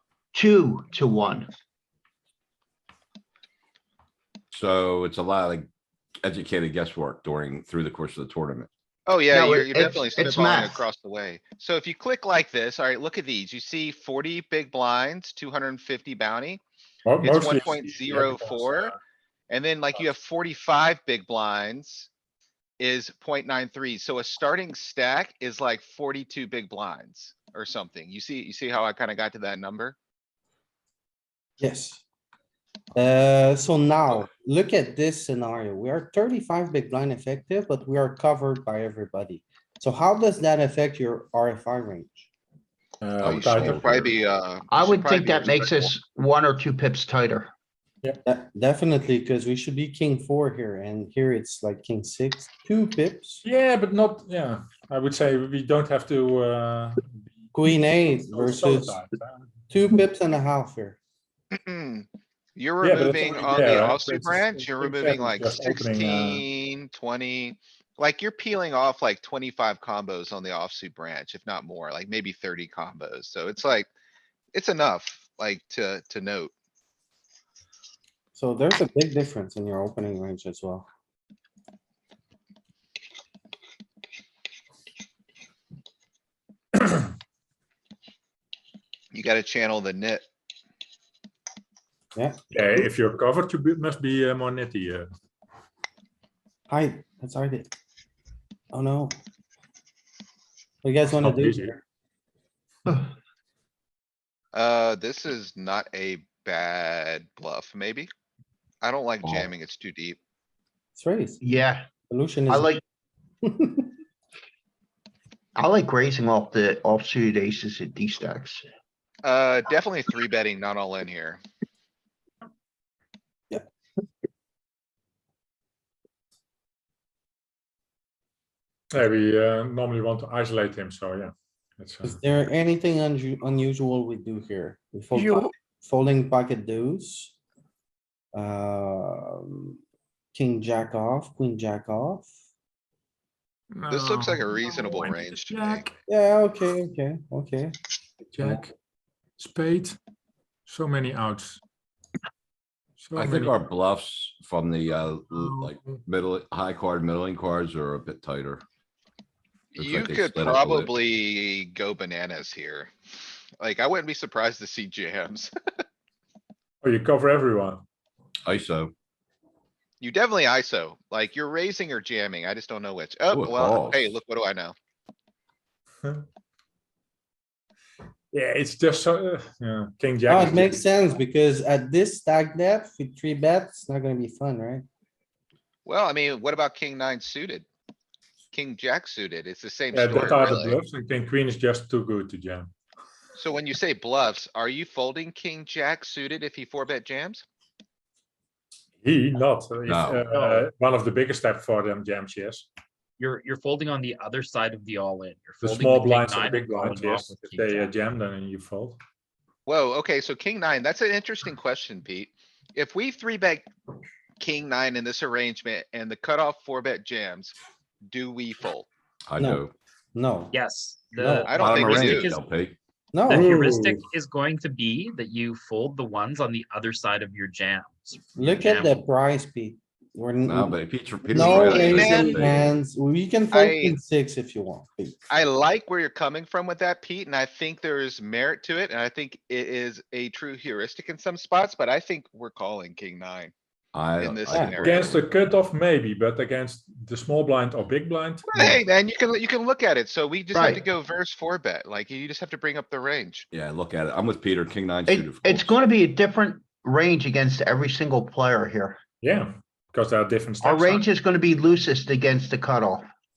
two to one. So it's a lot of like educated guesswork during, through the course of the tournament. Oh, yeah, No, you're, it- you're it's- definitely it's spitballing math. across the way. So if you click like this, alright, look at these. You see forty big blinds, two hundred and fifty bounty. Mo- It's mostly 1.04. yeah, uh, And then like you have forty-five big blinds is 0.93. So a starting stack is like forty-two big blinds or something. You see, you see how I kinda got to that number? Yes. Uh, so now, look at this scenario. We are thirty-five big blind effective, but we are covered by everybody. So how does that affect your RFI range? uh, Oh, you tighter. should probably be, uh. I you should would probably think be that makes respectful. us one or two pips tighter. De- Definitely, because we should be king four here, and here it's like king six, two pips, Yeah, but not, yeah, I would say we don't have to, uh. queen eight be so versus tight, uh, two pips and a half here. Mm-mm. Hmm. You're Yeah, but it's removing already on the there, right? So offsuit it's- branch, you're it's removing exactly like just opening, uh, 16, 20, Like you're peeling off like twenty-five combos on the offsuit branch, if not more, like maybe thirty combos. So it's like, it's enough, like to, to note. So there's a big difference in your opening range as well. You gotta channel the knit. Yeah, if you're covered, you be- must be uh, more nitty, uh, Hi, that's our day. Oh, no. What you guys wanna not do? easy. here? Uh, this is not a bad bluff, maybe. I don't like Oh. jamming, it's too deep. It's raised. Yeah, Solution I is like. I like raising off the offsuit aces and D stacks. Uh, definitely three betting, not all in here. Yeah, we uh, normally want to isolate him, so yeah. That's, uh, Is there anything unu- unusual we do here? We fold You- po- Folding pocket deuce. Um, king jack off, queen jack off. This looks like a No, reasonable I need a range to me. Jack, Yeah, okay, okay, okay. jack, spade, so many outs. So I think many- our bluffs from the, uh, l- like Oh, middle, high card, middling cards are a bit tighter. Looks You like they could split up a little. probably go bananas here. Like, I wouldn't be surprised to see jams. Oh, you cover everyone. ISO, You definitely ISO, like you're raising or jamming. I just don't know which. Oh, Ooh, it well, hey, calls. look, what do I know? Yeah, it's just so, uh, yeah, king Oh, jack. it makes sense because at this stack depth, with three bets, it's not gonna be fun, right? Well, I mean, what about king nine suited? King jack suited, it's the same Yeah, story, that are the really. bluffs, and king queen is just too good to jam. So when you say bluffs, are you folding king jack suited if he four bet jams? He not, uh, he's, No. uh, one of the biggest step for them jams, yes. You're, you're folding on the other side of the all in. You're The folding small king blinds and nine the big calling blinds, off yes, with if king they uh, jack. jam, then you fold. Whoa, okay, so king nine, that's an interesting question, Pete. If we three bet king nine in this arrangement and the cutoff four bet jams, do we fold? I No. know. No, Yes, No. the. I don't Bottom of think we heuristic do. range, is- LP. no. The heuristic is going to be that you fold the ones on the other side of your jams. Look at the price, Pete. We're. n- No, but Peter. Peter's No, right, Really? it's raise Man. and LP. hands. We can fold I- king six if you want. Pete. I like where you're coming from with that, Pete, and I think there is merit to it, and I think it is a true heuristic in some spots, but I think we're calling king nine. I, in this I- scenario. Against the cutoff, maybe, but against the small blind or big blind. no. Hey, man, you can, you can look at it, so we just have to Right. go verse four bet, like, you just have to bring up the range. yeah, look at it. I'm with Peter, king nine It- suited. of it's course. gonna be a different range against every single player here. Yeah, because there are different steps. Our range is gonna be loosest against the cutoff.